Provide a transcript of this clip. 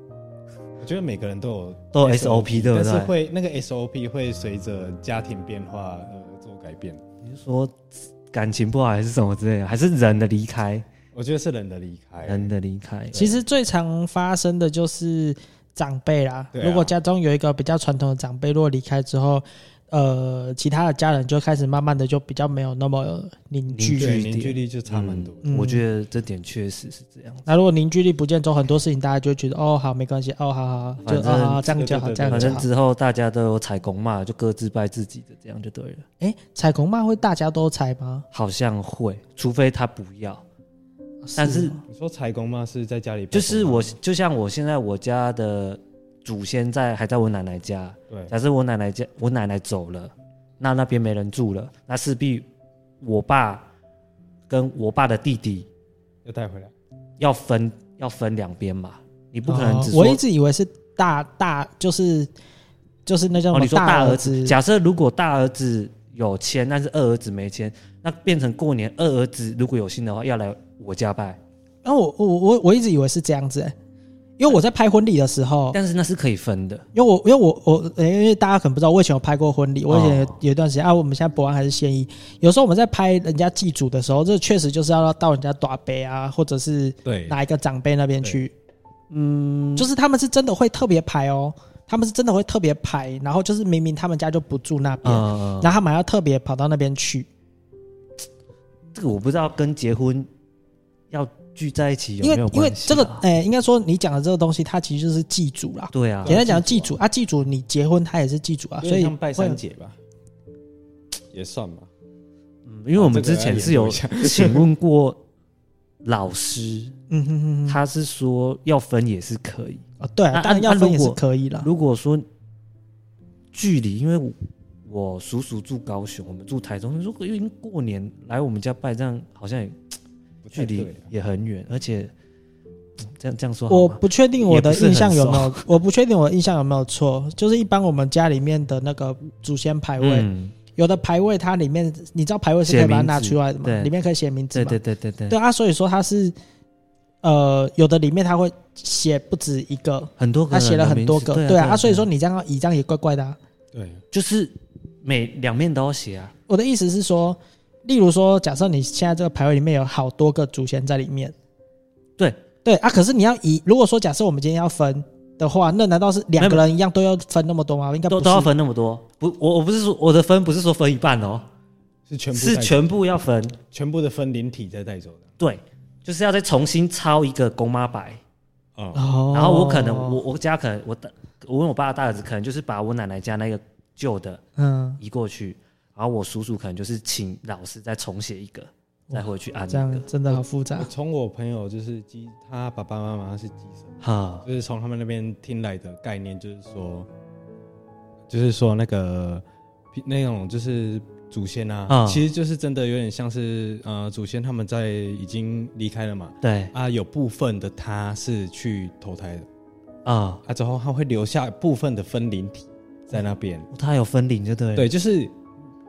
我觉得每个人都有都有 SOP 对但不是对？会那个 SOP 会随着家庭变化呃做改变。你是说感情不好还是什么之类的，还是人的离开？我觉得是人的离开，人的离开，其实最常发生的就是长辈啦。对啊如果家中有一个比较传统的长辈，如果离开之后，呃，其他的家人就开始慢慢的就比较没有那么凝聚凝聚对一凝聚点力就差蛮多的。嗯我觉得这点确实是这样。那如果凝聚力不见之后，很多事情大家就会觉得哦，好，没关系，哦，好好好，就反正哦，好，这样就好，对对对这样反就正好。之后大家都有采公嘛，就各自拜自己的，这样就对了。哎，采红骂会大家都采吗？好像会，除非他不要。但是哦你说裁工吗？是在家里办公就吗？是我，就像我现在我家的祖先在还在我奶奶家，对假设我奶奶家我奶奶走了，那那边没人住了，那势必我爸跟我爸的弟弟要带回来。要分要分两边嘛，你不可能只哦说我一直以为是大大，就是就是那叫哦，什你么说大儿儿子？假设如果大儿子有签，但是二儿子没签，那变成过年二儿子如果有信的话，要来我家拜。然后、哦我我我我一直以为是这样子、欸，因为我在拍婚礼的时候，但是那是可以分的，因为我因为我我、呃因为大家可能不知道，我以前有拍过婚礼，我以前有哦有一段时间、啊，我们现在博安还是现役，有时候我们在拍人家祭祖的时候，这确实就是要到人家短杯啊，或者是对哪一个长辈那边去，嗯，就是他们是真的会特别排哦，他们是真的会特别排，然后就是明明他们家就不住那边，嗯，然后他们还要特别跑到那边去。这个我不知道跟结婚要聚在一起有因为没有因为关系这啊、个，诶、应该说你讲的这个东西，它其实就是祭祖啦。对啊简，单讲，祭祖啊，祭祖你结婚他也是祭祖啊，所有点以像拜会有三姐吧，也算吧。嗯啊因为我们之前是有哦这个要研请问过老师，嗯哼哼哼，他是说要分也是可以。哦对啊，啊当然啊要啊分也如是果可以啦。如果说距离，因为我我叔叔住高雄，我们住台中，如果因为过年来我们家拜，这样好像也不太距哎离 对啊也很远，而且嗯这样这样说好我吗不确定我也的不是印象很有没有， 我不确定我的印象有没有错，就是一般我们家里面的那个祖先牌位，嗯，有的牌位它里面，你知道牌位是可以写把它名拿字出来的嘛，对里面可以写名字对嘛，对对对对，对啊，所以说它是，呃，有的里面它会写不止一个，很多个它人啊写了很多的个，名字对对啊，啊，所以说你这样一这样也怪怪的啊。对，就是每两面都要写啊，我的意思是说，例如说，假设你现在这个牌位里面有好多个祖先在里面，对对啊，可是你要以如果说假设我们今天要分的话，那难道是两个人一样都要分那么多吗？应该不都是都要分那么多，不，我我不是说我的分不是说分一半哦，是全部是带全部要分，全部的分灵体在带走的。对，就是要再重新抄一个公妈白。哦，哦。然后我可能我我家可能我大我问我爸的大儿子可能就是把我奶奶家那个旧的嗯，移过去，然后我叔叔可能就是请老师再重写一个，再回去按这那个样。真的好复杂我。从我朋友就是鸡，他爸爸妈妈是鸡生，哈，就是从他们那边听来的概念，就是说，就是说那个那种就是祖先啊，嗯其实就是真的有点像是呃祖先他们在已经离开了嘛，对啊有部分的他是去投胎的，啊，啊之后他会留下部分的分灵体在那边，他有分龄就对了。对，就是